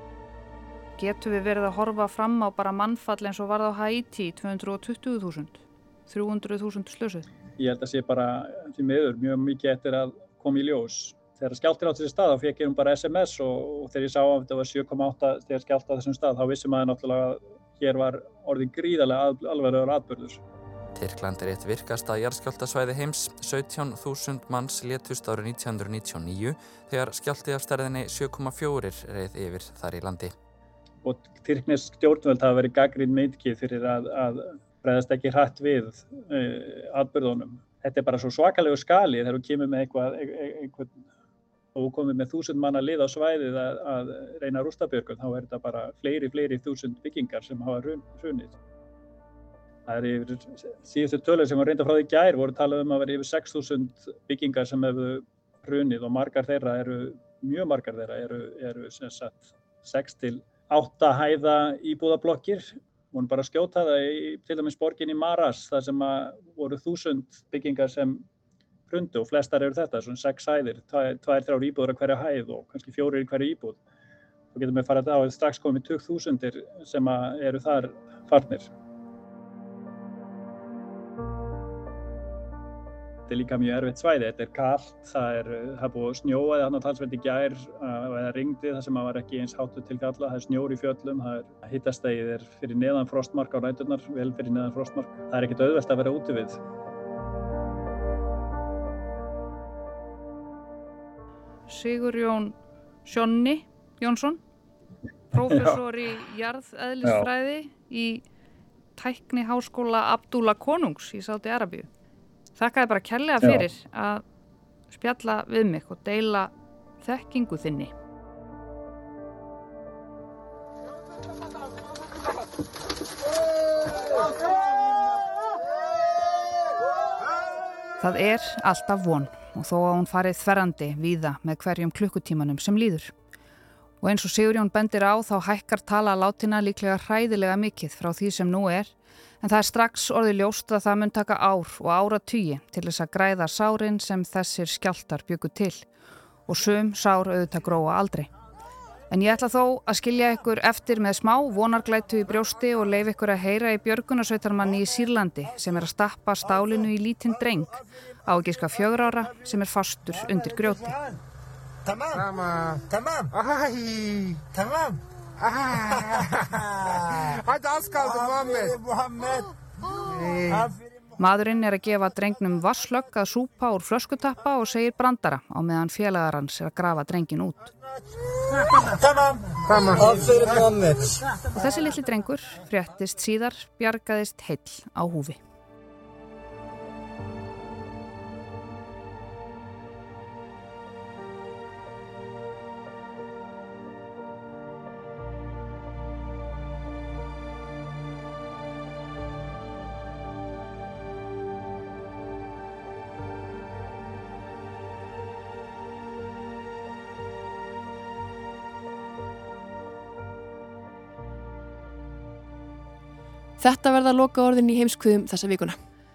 getur við verið að horfa fram á bara mannfall eins og varð á Haiti 220.000, 300.000 slösuð. Ég held að sé bara því meður mjög mikið eftir að koma í ljós þegar skjáltir á þessi stað þá fekk ég um bara SMS og, og þegar ég sá að þetta var 7,8 þegar skjált á þessum stað þá vissum maður náttúrulega að hér var orðin gríðarlega alvarlegur atbyrður. Tyrkland er eitt virkasta jarðskjáltasvæði heims, 17.000 manns létust árið 1999 þegar skjálti af stærðinni 7,4 reið yfir þar í landi. Og Tyrknesk stjórnvöld hafa verið gaggrín meitkið fyrir að, að bregðast ekki hrætt við uh, atbyrðunum. Þetta er bara svo svakalegu skali þegar þú kemur með eitthvað, eitthvað og komið með þúsund manna lið á svæðið að, að reyna rústabjörgun, þá er þetta bara fleiri, fleiri þúsund byggingar sem hafa hrunið. Það er yfir síðustu tölur sem var reynda frá því gær voru talað um að vera yfir 6.000 byggingar sem hefur hrunið og margar þeirra eru, mjög margar þeirra eru, eru sem sagt 6 til 8 hæða íbúðablokkir. Hún bara skjóta það í til dæmis borgin í Maras þar sem voru þúsund byggingar sem hrundu og flestar eru þetta, svona sex hæðir, tvær, þrjár íbúður að hverja hæð og kannski fjórir í hverju íbúð. Þá getum við farið að á strax komið 2000 sem eru þar farnir. Þetta er líka mjög erfitt svæði, þetta er kallt, það er, það er búið að snjóa þannig að talsveit í gær eða ringdi það sem að var ekki eins hátu til galla, það er snjór í fjöllum, það er hittastægið er fyrir neðan frostmark á næturnar, vel fyrir neðan frostmark. Það er ekkert auðvelt að vera úti við. Sigur Jón Sjónni Jónsson professor í jarðeðlisfræði í tækni háskóla Abdúla Konungs í Sáti Arabíu Þakkaði bara kellega fyrir Já. að spjalla við mig og deila þekkingu þinni. Það er alltaf von og þó að hún farið þverrandi víða með hverjum klukkutímanum sem líður. Og eins og Sigurjón bendir á þá hækkar tala látina líklega hræðilega mikill frá því sem nú er en það er strax orðið ljóst að það mun taka ár og ára tugi til þess að græða sárin sem þessir skjáltar byggu til og sum sár auðvitað gróa aldrei. En ég ætla þó að skilja ykkur eftir með smá vonarglætu í brjósti og leif ykkur að heyra í björgunarsveitarmanni í Sýrlandi sem er að stappa stálinu í lítinn dreng á gíska fjögur ára sem er fastur undir grjóti. Tamam, tamam, Maðurinn er að gefa drengnum vasslögg að súpa úr flöskutappa og segir brandara á meðan félagar hans er að grafa drengin út. Og þessi litli drengur fréttist síðar bjargaðist heill á húfi. Þetta verða að loka orðin í heimskviðum þessa vikuna.